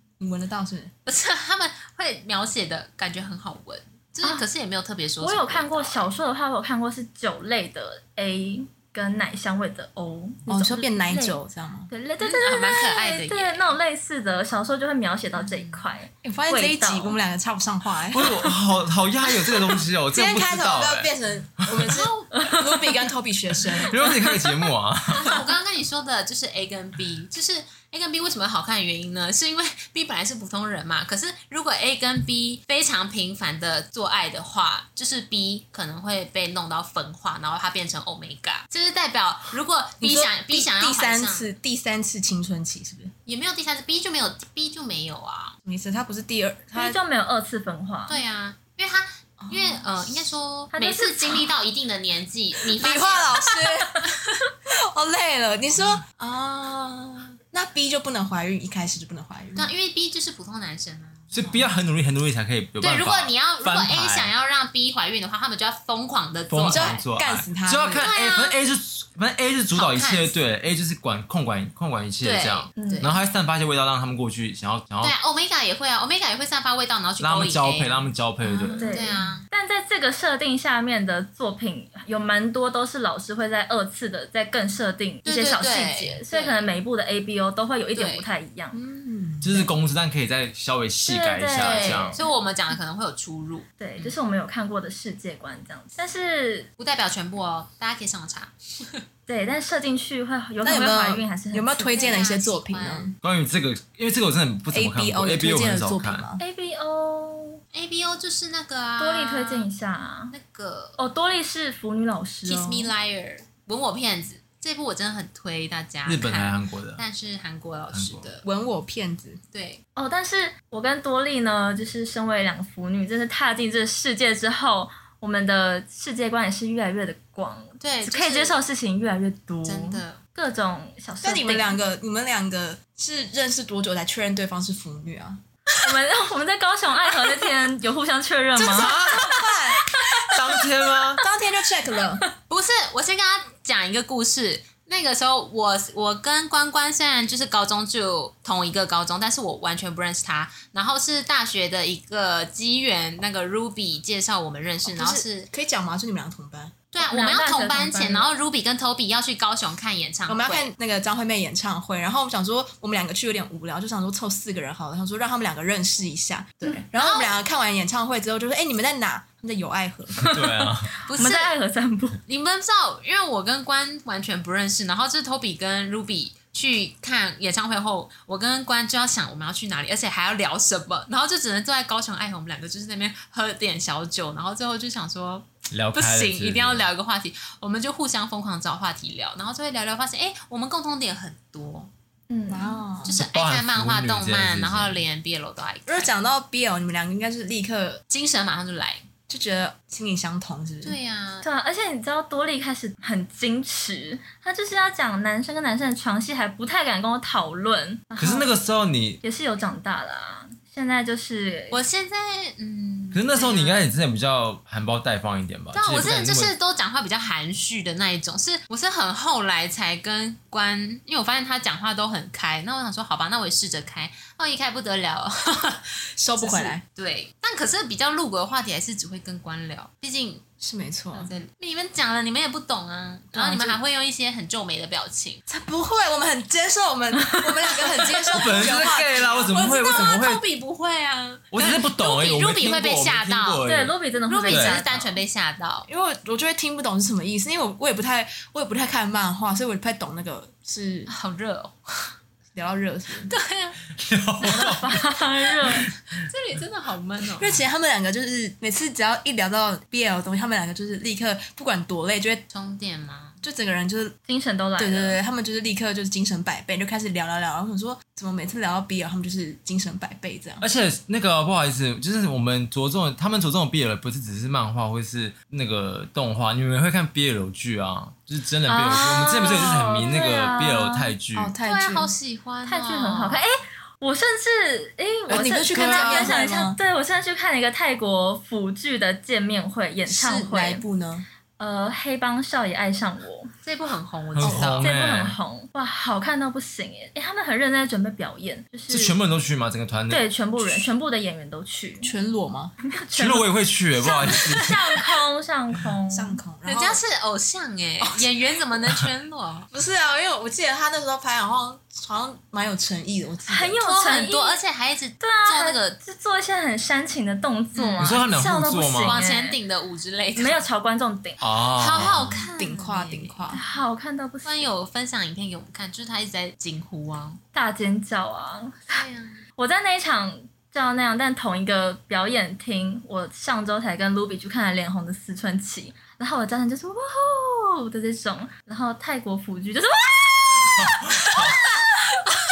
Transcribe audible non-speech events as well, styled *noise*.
你闻得到是不是？不是啊他们会描写的感觉很好闻，就是、可是也没有特别说。啊我有看过，小说的话，我有看过是酒类的 A 跟奶香味的 O 那种哦，你说变奶类酒，这样吗？对对对对对，嗯还蛮可爱的耶嗯对那种类似的小说就会描写到这一块。欸我发现这一味道集我们两个插不上 *laughs* 话哎。我有好好压有这个东西哦，我今真的不天开知头道要不欸要哎。变成我们是 Ruby 跟 Toby 学生？如果你看个节目啊，我刚刚跟你说的就是 A 跟 B，就是 A 跟 B 为什么好看的原因呢？是因为 *laughs* B 本来是普通人嘛，可是如果 A 跟 B 非常频繁的做爱的话，就是 B 可能会被弄到分化，然后它变成 Omega，就是代表如果 B 说想 B 第想要第怀三上，次第三次青春期是不是？也没有第三次 B 就没有 B 就没有啊。什么意思？他不是第二，他它就没有二次分化，对啊，因为他。哦因为呃，应该说他就每是次经历到一定的年纪， *laughs* 你发理现化老师， *laughs* 我累了。你说哦，那 B 就不能怀孕，一开始就不能怀孕？那啊因为 B 就是普通男生啊，所以 B 要很努力，很努力才可以有办对，法。如果你要如果翻牌 A 想要让 B 怀孕的话，他们就要疯狂的做疯爱，狂做爱，干死他就要看对 A，啊反正 A 是反正 A 是主导一好切，看对，A 就是管控管控管一切对这样，嗯对然后还散发一些味道，让他们过去想要想要对啊，Omega 也会啊，Omega 也会散发味道，然后去让他勾们引交配， A，让他们交配，对。对对啊，但在这个设定下面的作品有蛮多都是老师会在二次的再更设定一些小细对对节，对所以可能每一部的 A B O 都会有一点不太一样。嗯，就是公司，但可以再稍微细改一下对这样。所以我们讲的可能会有出入，对，就是我们有看过的世界观这样子，但是不代表全部哦，大家可以上网查。对，但设进去会有那可能有没会怀孕还是有很有没有推荐的一些作品喜呢欢关于这个，因为这个我真的不怎？A 么看 B 过哦 O 有，A 推 B 我荐很的少作品看。吗？ A B O A B O 就是那个啊，多利推荐一下啊那个哦，多利是腐女老师、哦、 Kiss Me Liar，吻我骗子这部我真的很推大家看，日本还是韩国的？啊但是韩国老师的，吻我骗子，对，哦，但是我跟多莉呢，就是身为两个腐女，真是踏进这世界之后，我们的世界观也是越来越的广，对就是可以接受的事情越来越多，真的各种小事。那你们两个，你们两个是认识多久才确认对方是腐女啊？我们 *laughs* 我们在高雄爱河那天有互相确 *laughs* 认这么吗？快，当天吗？当天就 check *laughs* 了。不是，我先跟他讲一个故事。那个时候我，我跟关关虽然就是高中就同一个高中，但是我完全不认识他。然后是大学的一个机缘，那个 Ruby 介绍我们认识，然后就是是可以讲吗？就你们两个同班，对啊，我我们们要大学同班同班前，然后 Ruby 跟 Toby 要去高雄看演唱会，我们要看那个张惠妹演唱会，然后我想说我们两个去有点无聊，就想说凑四个人好了，想说让他们两个认识一下。对，然后我们两个看完演唱会之后就说：“哎、你们在哪？”他们在友爱河。 *laughs* 对啊，不我是们在爱河散步，你们知道，因为我跟关完全不认识，然后就是 Toby 跟 Ruby 去看演唱会后，我跟关就要想我们要去哪里，而且还要聊什么，然后就只能坐在高雄爱河，我们两个就是那边喝点小酒，然后最后就想说聊不开了行，哦是是一定要聊一个话题，我们就互相疯狂找话题聊，然后就会聊聊发现，哎，我们共同点很多，嗯，哦就是包爱含看漫画、腐女这件动事漫，情然后连 BL 都爱如果看，讲到 BL，你们两个应该就是立刻精神马上就来。就觉得心灵相通，是不是？对呀、对啊，而且你知道多莉开始很矜持，她就是要讲男生跟男生的床戏，还不太敢跟我讨论，可是那个时候你，也是有长大啦、现在就是我现在嗯，可是那时候你对啊应该也真的比较含苞待放一点吧？对啊，我是真的就是都讲话比较含蓄的那一种，是我是很后来才跟关，因为我发现他讲话都很开，那我想说好吧，那我也试着开，哦，一开不得了， *laughs* 收不回来对，但可是比较露骨的话题还是只会跟关聊，毕竟是没错。嗯在你们讲了，你们也不懂啊，然后你们还会用一些很皱眉的表情，才不会，我们很接受，我们我们两个很接受 *laughs* 我本来就是 gay 啦，我怎么会？我知怎道么啊会？ ，Toby 不会啊，我只是不懂而已。 Ruby- 我没 Ruby 听过会被吓到我对没听过而已罗比真的如会比被只吓是到单纯被吓到，因为我我就会听不懂是什么意思，因为我我也不太我也不太看漫画，所以我也不太懂那个是好热 *laughs* 哦，聊到热是不是。对啊，发热。这里真的好闷哦因，为其实他们两个就是每次只要一聊到 BL 的东西，他们两个就是立刻不管多累，就会充电吗？就整个人就是精神都来了。对对对，他们就是立刻就是精神百倍，就开始聊聊聊。然后我说怎么每次聊到 BL，他们就是精神百倍这样。而且那个不好意思，就是我们着重他们着重的 BL 不是只是漫画或是那个动画，你们会看 BL 剧啊，就是真人 BL 剧。啊我们之前不是也是很迷那对个啊 BL 泰剧，哦，对泰啊，剧好喜欢、哦，泰剧很好看。哎、我甚至哎、呃我你甚不是去看我来泰剧分享一会下吗，对我现在去看了一个泰国腐剧的见面会演唱是哪一会，部呢？呃，黑帮少爷爱上我，这部很红，我很知道红这部哎很红，哇，好看到不行耶！哎，他们很认真在准备表演，就是是全部人都去吗？整个团队？对全部人，全部的演员都去，全裸吗？全裸我也会去、欸不好意思。上空上空上空，然人后？家是偶像哎，演员怎么能全裸不是啊？因为我记得他那时候拍好像好像蛮有诚意的，我记得很有脱诚很意多，而且还一直对啊，做那个很就做一些很煽情的动作啊，嗯你说他们笑俩到互不做吗行耶，欸往前顶的舞之类的，没有朝观众顶，哦， *laughs* 好好看，顶胯顶。胯，好看到不突然行，有分享影片给我们看，就是他一直在惊呼啊，大尖叫啊！ *laughs* 对呀，我在那一场叫那样，但同一个表演厅，我上周才跟 Ruby 去看了脸红的四川旗，然后我教练就是哇哦的这种，然后泰国腐剧就是哦哇， *laughs* 这这